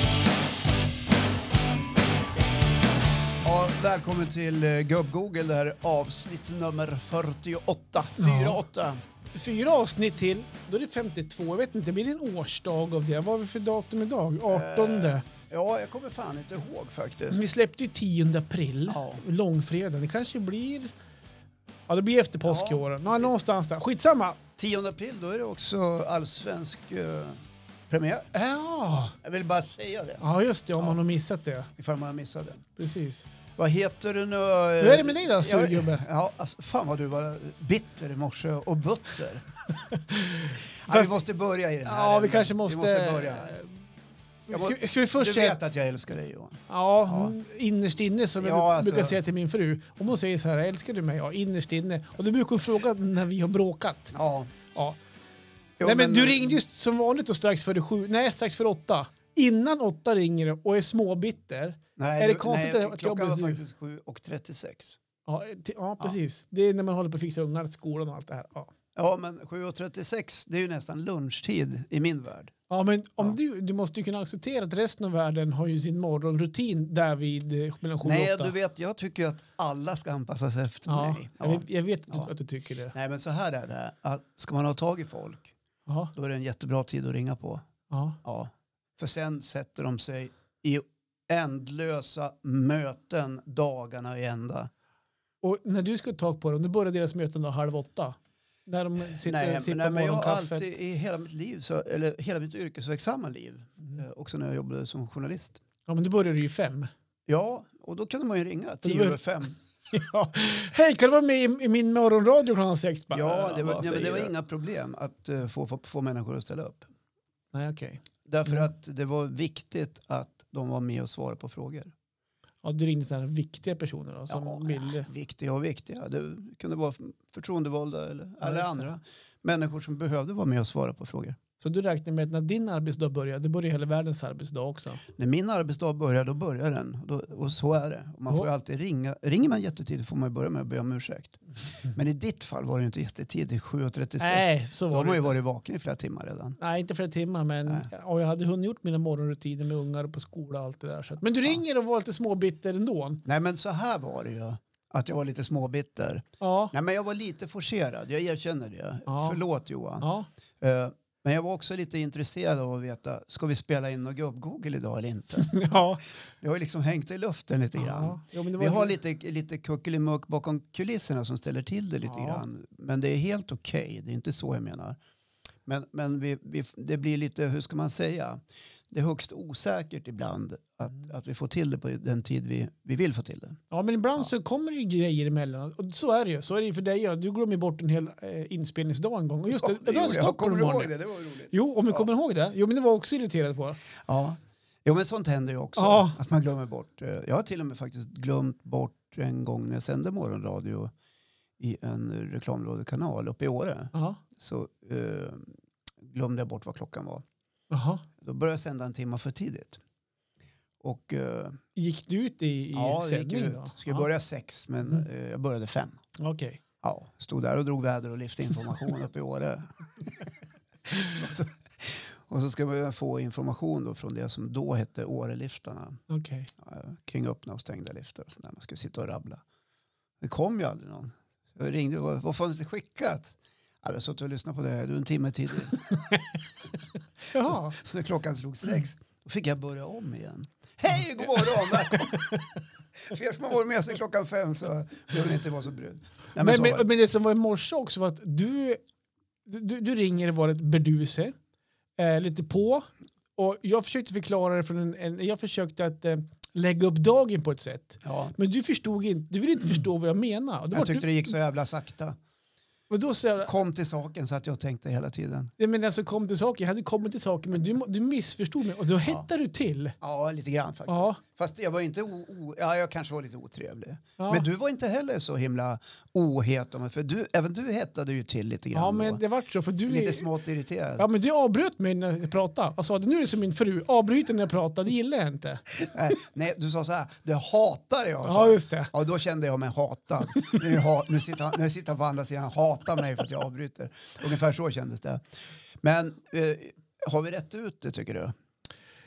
välkommen till eh, Gubb-Google. Det här är avsnitt nummer 48. 48. Fyra avsnitt till, då är det 52. Jag vet inte, blir det en årsdag av det? Vad har vi för datum idag? 18. Eh, Ja, jag kommer fan inte ihåg faktiskt. Vi släppte ju 10 april, Ja. långfredagen. Det kanske blir... Ja, det blir efter påsk Ja, i år. Nå, någonstans där. Skitsamma. 10 april, då är det också allsvensk eh, premiär. Ja, Jag vill bara säga det, ja just det. Om man har missat det. ifall man har missat det. Precis. Vad heter du nu? eh? Hur är det med dig då, surgubbe? Ja, ja, alltså, fan vad du var bitter i morse och butter. ja, vi Fast- måste börja i den här. Ja, vi änden. kanske Vi måste måste... börja. Jag må- Ska, ska vi Du först säga... vet att jag älskar dig Johan. Ja, Ja. hon- innerst inne som jag Ja, bru- alltså. brukar säga till min fru. Om hon säger så här, älskar du mig? Ja, innerst inne. Och då brukar hon fråga när vi har bråkat. Ja. Ja. Jo, Nej, men, du ringde ju som vanligt då strax före sju, nej strax före åtta. Innan åtta ringer du och är småbitter. Nej, Är det du- konstigt nej, att jag Klockan blir var sur? faktiskt 7.36. Ja, t- ja precis. Det är när man håller på att fixa ungar till skolan och allt det här. Ja, Ja, men 7.36 det är ju nästan lunchtid i min värld. ja men om Du, du måste ju kunna acceptera att resten av världen har ju sin morgonrutin där vid eh, mellan sju Nej, och åtta. du vet, jag tycker ju att alla ska anpassa sig efter ja, mig. jag vet- Jag vet att du- Ja. att du tycker det. Nej, men så här är det. Att ska man ha tag i folk, Ja, då är det en jättebra tid att ringa på. ja. Ja. För sen sätter de sig i ändlösa möten dagarna i ända. Och när du ska ta tag på dem, då börjar deras möten då halv åtta. När de sitter Nej, och men, eh, sippar nej, men jag har morgonkaffet. alltid i hela mitt liv, så, eller hela mitt yrkesverksamma liv, Mm. eh, också när jag jobbade som journalist. Ja, men då börjar du ju fem. Ja, och då kunde man ju ringa tio var- över fem. ja. Hej, kan du vara med i, i min morgonradio klockan sex? Bara, "Ah, Ja, det var, vad nej, men det säger var du? inga problem att eh, få, få, få människor att ställa upp. Nej, okej. Därför Mm. att det var viktigt att de var med och svarade på frågor. Ja, du ringde sådana här viktiga personer då, som Ja, ville... Viktiga och viktiga. Det kunde vara förtroendevalda eller, Ja, eller just det. andra människor som behövde vara med och svara på frågor. Så du räknar med att när din arbetsdag börjar, då börjar hela världens arbetsdag också. När min arbetsdag börjar, då börjar den. Och, då, och så är det. Och man får Ja. ju alltid ringa. Ringer man jättetidigt får man ju börja med att be om ursäkt. Men i ditt fall var det ju inte jättetidigt, 7.36. Mm. Nej, så Då var har man det ju inte. varit vaken i flera timmar redan. Nej, inte flera timmar, men Nej. ja, jag hade hunnit gjort mina morgonrutiner med ungar och på skola och allt det där. Så att, men du ringer och var lite småbitter ändå. Nej, men så här var det ju. Att jag var lite småbitter. Ja. Nej, men jag var lite forcerad, jag erkänner det. Ja. Förlåt Johan. ja. Eh, Men jag var också lite intresserad av att veta, ska vi spela in något gubb-Google idag eller inte? ja. Det har ju liksom hängt i luften lite grann. ja. Jo, men det Vi var- har lite, lite kuckelimuck bakom kulisserna som ställer till det lite Ja. grann. Men det är helt okej, det är inte så jag menar. Men, men vi, vi, det blir lite, hur ska man säga, det är högst osäkert ibland att, Mm. att vi får till det på den tid vi, vi vill få till det. Ja, men ibland så kommer det ju grejer emellan. Och så är det ju. Så är det ju för dig. ja. Du glömmer bort en hel eh, inspelningsdag en gång. Och just det, det, var en Kommer Stockholm du var ihåg det. det? Det var roligt. Jo, om vi kommer ihåg det. Jo, men det var jag också irriterad på. Ja. Jo men sånt händer ju också, Ja. att man glömmer bort. Eh, Jag har till och med faktiskt glömt bort en gång när jag sände morgonradio i en reklamradiokanal uppe i Åre. Jaha. Så eh, glömde jag bort vad klockan var. Jaha. Då började jag sända en timme för tidigt. Och eh, Gick du ut i, i ja, det gick sändning ut. då? Skulle börja sex men eh, jag började fem. Ja. Okej. Ja, stod där och drog väder och lyftinformation uppe i Åre. och, så, och så ska man få information då från det som då hette Åreliftarna. Okej. eh, kring öppna och stängda liftar och sådär. Man skulle sitta och rabbla. Det kom ju aldrig någon. Jag ringde och var- varför har du inte skickat? Ja, Jag satt och lyssnade på det här, du är en timme tidig. Jaha. Så när klockan slog sex, då fick jag börja om igen. Hej, god morgon, välkommen! För er som har varit med sedan klockan fem så behöver ni inte vara så brydd. Nej, men, Men, så men, var det. men det som var i morse också var att du, du, du ringer och var ett berduse, eh, lite på. Och jag försökte förklara det från en, en jag försökte att eh, lägga upp dagen på ett sätt. ja, Men du förstod inte, du ville inte förstå vad jag menade. Och då var Mm. jag tyckte du, det gick så jävla sakta. och då så jag, Kom till saken så att jag tänkte hela tiden. Nej, men alltså kom till saker, jag hade kommit till saker men du, du missförstod mig och då hettade du till. Ja, lite grann faktiskt. Ja. Fast jag var inte o, o, ja, jag kanske var lite otrevlig. Ja. Men du var inte heller så himla ohet om det, för du, även du hettade ju till lite grann. Ja då. men det vart så för du Lite är- smått irriterad. Ja men du avbröt mig när jag pratade och sa nu är det som min fru, avbryter när jag pratar, det gillar jag inte. Nej, Eh, Nej, du sa så här, det hatar jag. sa Ja, du. just det. Ja, då kände jag mig hatad. Nu, ha, nu, sitter, han- nu sitter han på andra sidan och hatar mig för att jag avbryter. Ungefär så kändes det. Men eh, har vi rätt ut det tycker du?